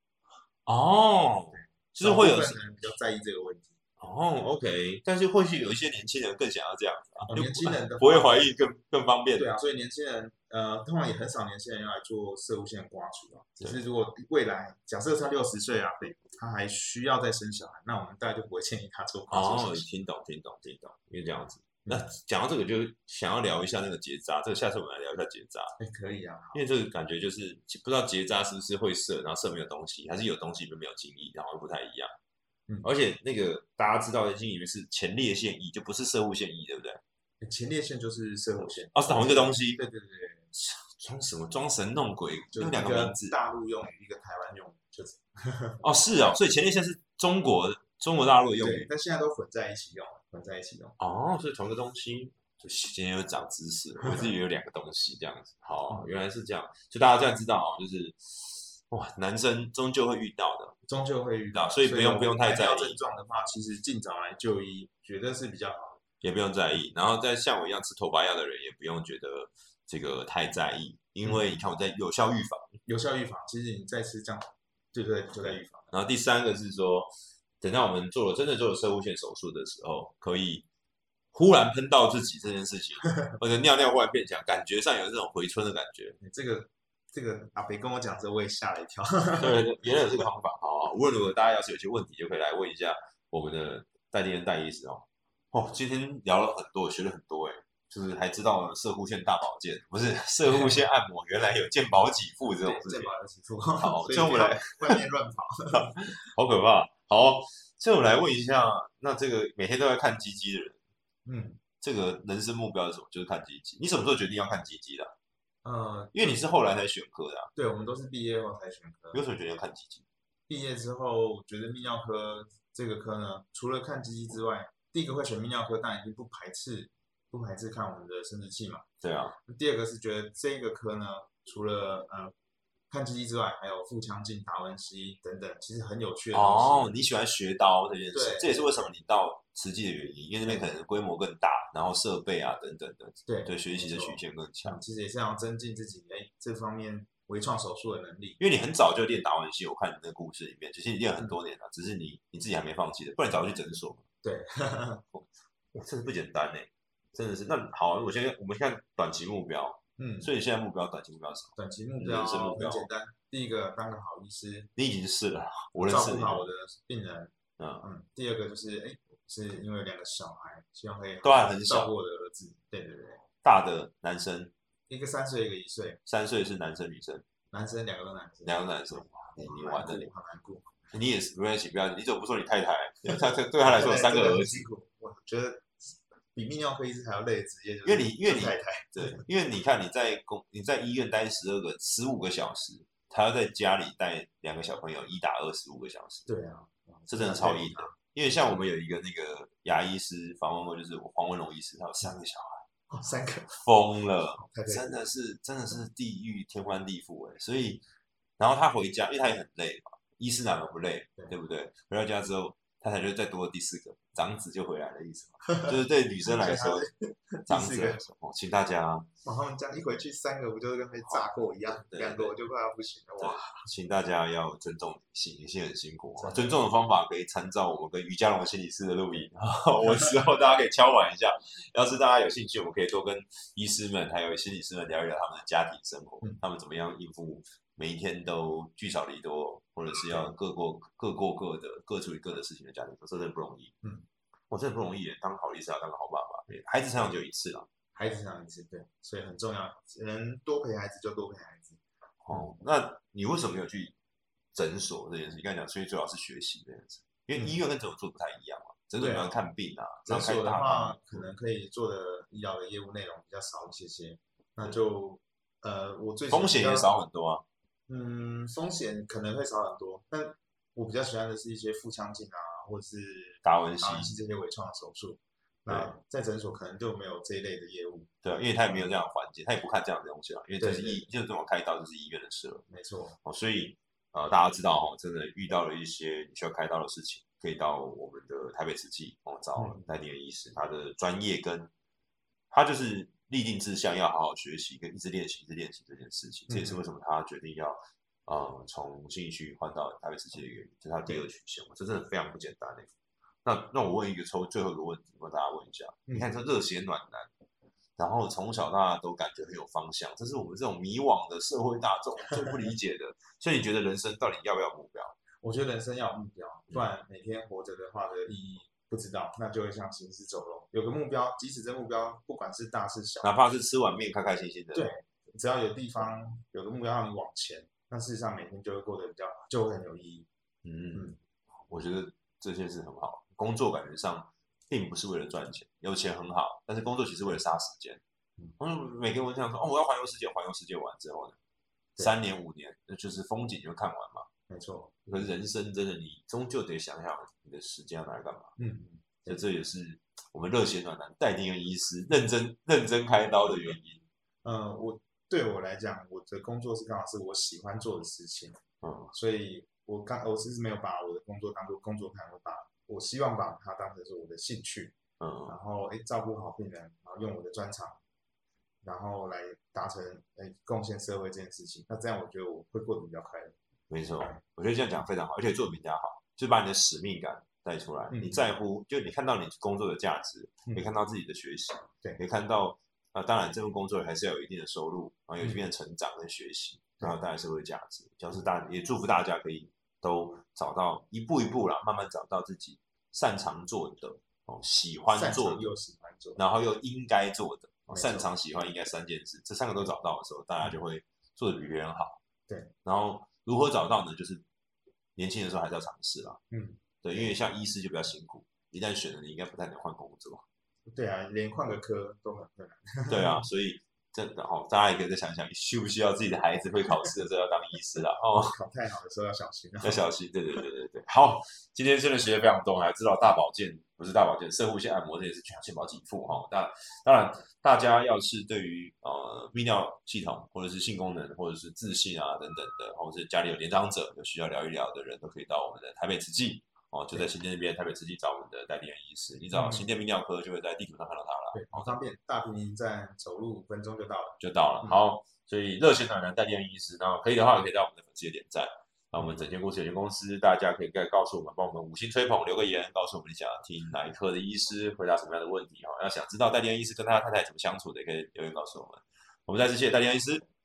哦，就是会有少部分人比较在意这个问题。哦，OK，但是或许有一些年轻人更想要这样子啊，哦就年轻人的不会话怀孕更更方便。对啊，所以年轻人呃，通常也很少年轻人要来做射物线刮除啊。只对是如果未来假设他六十岁啊，对，他还需要再生小孩，那我们大概就不会建议他做刮除哦手，术。听懂听懂听懂，因为这嗯样子。那讲到这个，就想要聊一下那个结扎，这个下次我们来聊一下结扎。哎，可以啊，因为这个感觉就是不知道结扎是不是会射，然后射没有东西，还是有东西里面没有精液，然后不太一样。嗯而且那个大家知道的精液里面是前列腺液，就不是射物腺液，对不对？哎前列腺就是射物线。哦，是同一个东西对，对对对，装什么装神弄鬼，就那是两一个名字大陆用语，一个台湾用语，就是哦，是哦，所以前列腺是中国中国大陆的用对，语但现在都混在一起用了，混在一起用。哦，所以同一个东西。就今天又长知识了，我自己有两个东西这样子。好，哦原来是这样，就大家这样知道哦，就是哇，男生终究会遇到的。终究会遇到，啊所以不用我不用还太没有在意症状的话，其实尽早来就医，绝对是比较好也不用在意。然后再像我一样吃头发药的人，也不用觉得这个太在意，因为你看我在有效预防。的，有效预防。其实你再吃这样，对对对，就在预防。然后第三个是说，等到我们做了真的做了射物线手术的时候，可以忽然喷到自己这件事情，或者尿尿忽然变强，感觉上有这种回春的感觉。这个这个阿北跟我讲之后，我也吓了一 跳。对，原来有这个方法好，啊无论如何，大家要是有些问题，就可以来问一下我们的戴医生戴医师哦。哦，今天聊了很多，我学了很多哎，就是还知道了射护线大保健，不是射护线按摩，原来有健保给付这种对事健情，保有起付，好所以这样我不们要来 外面乱 跑。好可怕。好，哦所以我来问一下，那这个每天都在看鸡鸡的人，嗯，这个人生目标是什么？就是看鸡鸡。你什么时候决定要看鸡鸡的啊？呃，因为你是后来才选科的、啊，对，我们都是毕业后才选科。有什么决定要看基金？毕业之后觉得泌尿科这个科呢，除了看鸡鸡之外，第一个会选泌尿科，当然已经不排斥不排斥看我们的生殖器嘛。对啊，第二个是觉得这个科呢，除了呃看鸡鸡之外，还有腹腔镜、达文西等等，其实很有趣的东西。哦，你喜欢学刀这件事对，这也是为什么你到慈济的原因，因为那边可能规模更大，然后设备啊等等的，对对学习的没错曲线更强嗯，。其实也是想增进自己哎这方面微创手术的能力。因为你很早就练达文西，我看你那个故事里面，其实你练很多年了，只是你你自己还没放弃的，不然早就去诊所了。对，哇，这是不简单哎、真的是。那好，啊我现在我们看短期目标，嗯，所以你现在目标短期目标是什么？短期目人标生目标很简单，第一个当个好医师，你已经是了，啊我认照识顾你，好我的病人。嗯，嗯，第二个就是哎，是因为两个小孩，希望可以都还啊很小照顾我的儿子。对对对，大的男生，一个三岁，一个一岁，三岁是男生女生，男生两个都男生，两个男生，哇你你玩的很难过好难过。你也是没关系，不要紧，你怎么不说你太太？他对对他来说有三个儿很子，辛苦，我觉得比泌尿科医师还要累的职业，就是因为你因为你做太太对，因为你看你在公你在医院待十二个十五个小时，他要在家里带两个小朋友一打二十五个小时，对啊，这真的超硬的。因为像我们有一个那个牙医师访问过，就是黄文龙医师，他有三个小孩，哦三个疯了，太累了，真的是真的是地狱天翻地覆哎、所以，然后他回家，因为他也很累嘛，医师哪能不累，对对不对？回到家之后，太太就再多了第四个长子就回来的意思嘛，就是对女生来说，长子来说，哦，请大家哇，他们这样一回去三个，不就是跟被炸过一样？哦对对两个我就快要不行了，对哇，，请大家要尊重女性，女性很辛苦、真啊。的尊重的方法可以参照我们跟于家龙心理师的录 音，我之后大家可以敲碗一下。要是大家有兴趣，我们可以多跟医师们还有心理师们聊一聊他们的家庭生活，嗯他们怎么样应付每一天都聚少离多，或者是嗯要各过各过各的，各处理各的事情的家庭，这真的不容易。嗯，我真的不容易耶，当好医师要当个好爸爸，对孩子成长就一次了。孩子上一次对，所以很重要，能多陪孩子就多陪孩子。哦，那你为什么没有去诊所这件事？你刚才讲，所以主要是学习这件事，因为医院跟诊所做不太一样嘛，诊所嗯对啊你要看病啊，然诊后开所的打话啊，，可能可以做的医疗的业务内容比较少一些些，那就呃，我最风险也比较少很多啊。嗯，风险可能会少很多，但我比较喜欢的是一些腹腔镜啊，或者是达文西达文西这些微创的手术。那在诊所可能就没有这一类的业务，对啊，因为他也没有这样的环节，他也不看这样的东西啊，因为这对是对医，就是这种开刀就是医院的事了。没错，哦，所以呃，大家知道哦，真的遇到了一些你需要开刀的事情，可以到我们的台北慈济哦找嗯那年医师，他的专业跟他就是立定志向，要好好学习，跟一直练习，一直练习这件事情，这也是嗯为什么他决定要。呃，从信义区换到台北慈济的原因，这是他第二曲线，这真的非常不简单欸那那我问一个抽最后一个问题，帮大家问一下，你看这热血暖男，然后从小到大都感觉很有方向，这是我们这种迷惘的社会大众最不理解的。所以你觉得人生到底要不要有目标？我觉得人生要有目标，不然每天活着的话的意义不知道，那就会像行尸走肉。有个目标，即使这目标不管是大是小，哪怕是吃碗面开开心心的，对只要有地方有个目标让你往前，那事实上每天就会过得比较，就会很有意义。嗯，我觉得这件事很好。工作感觉上并不是为了赚钱，有钱很好，但是工作其实为了杀时间。嗯，每个人想说，哦，我要环游世界，环游世界完之后呢，对三年五年，那就是风景就看完嘛。没错，可是人生真的，你终究得想想你的时间要拿来干嘛。嗯，所以这也是我们热血暖男戴定恩医师认真认真开刀的原因。呃，我对我来讲，我的工作是刚好是我喜欢做的事情，嗯，所以我刚我其实没有把我的工作当做工作看，我把我希望把它当成是我的兴趣，嗯，然后诶照顾好病人，然后用我的专长，然后来达成诶贡献社会这件事情。那这样我觉得我会过得比较快乐。没错，我觉得这样讲非常好，而且做得比人家好，就把你的使命感带出来。嗯你在乎，就你看到你工作的价值，嗯也看到自己的学习，对也看到啊、呃当然这份工作还是要有一定的收入，然后有一嗯定的成长跟学习，对然后带来社会价值。就是大也祝福大家可以都找到一步一步啦，慢慢找到自己擅长做的哦，喜欢擅做长的又喜欢做，然后又应该做的，没错嗯擅长、喜欢、应该三件事，这三个都找到的时候，大家就会做的比别人好。对，然后如何找到呢？就是年轻的时候还是要尝试啦。嗯，对，因为像医师就比较辛苦，一旦 选了，你应该不太能换工作。对啊，连换个科都很困难。对啊，所以这哦，大家也可以再想想，需不需要自己的孩子会考试的时候要当医师了哦。考太好的时候要小心啊要。小心，对对对对对。好，今天真的学的非常多，还知道大保健不是大保健，射护线按摩这也是全健保给付哈。那当然，大家要是对于呃泌尿系统或者是性功能或者是自信啊等等的，或者是家里有年长者有需要聊一聊的人，都可以到我们的台北慈济哦，就在新店那边台北慈济找我们的代理人医师，你找嗯新店泌尿科就会在地图上看到他了。对，好方便，大平林站走路五分钟就到了。就到了。嗯好，所以热血暖男代练医师，那可以的话也可以在我们的粉丝页点赞。那我们整间故事有限公司，大家可以告告诉我们，帮我们五星吹捧，留个言，告诉我们你想要听哪一科的医师回答什么样的问题哈。要想知道代练医师跟他太太怎么相处的，也可以留言告诉我们。我们再次谢谢代练医师，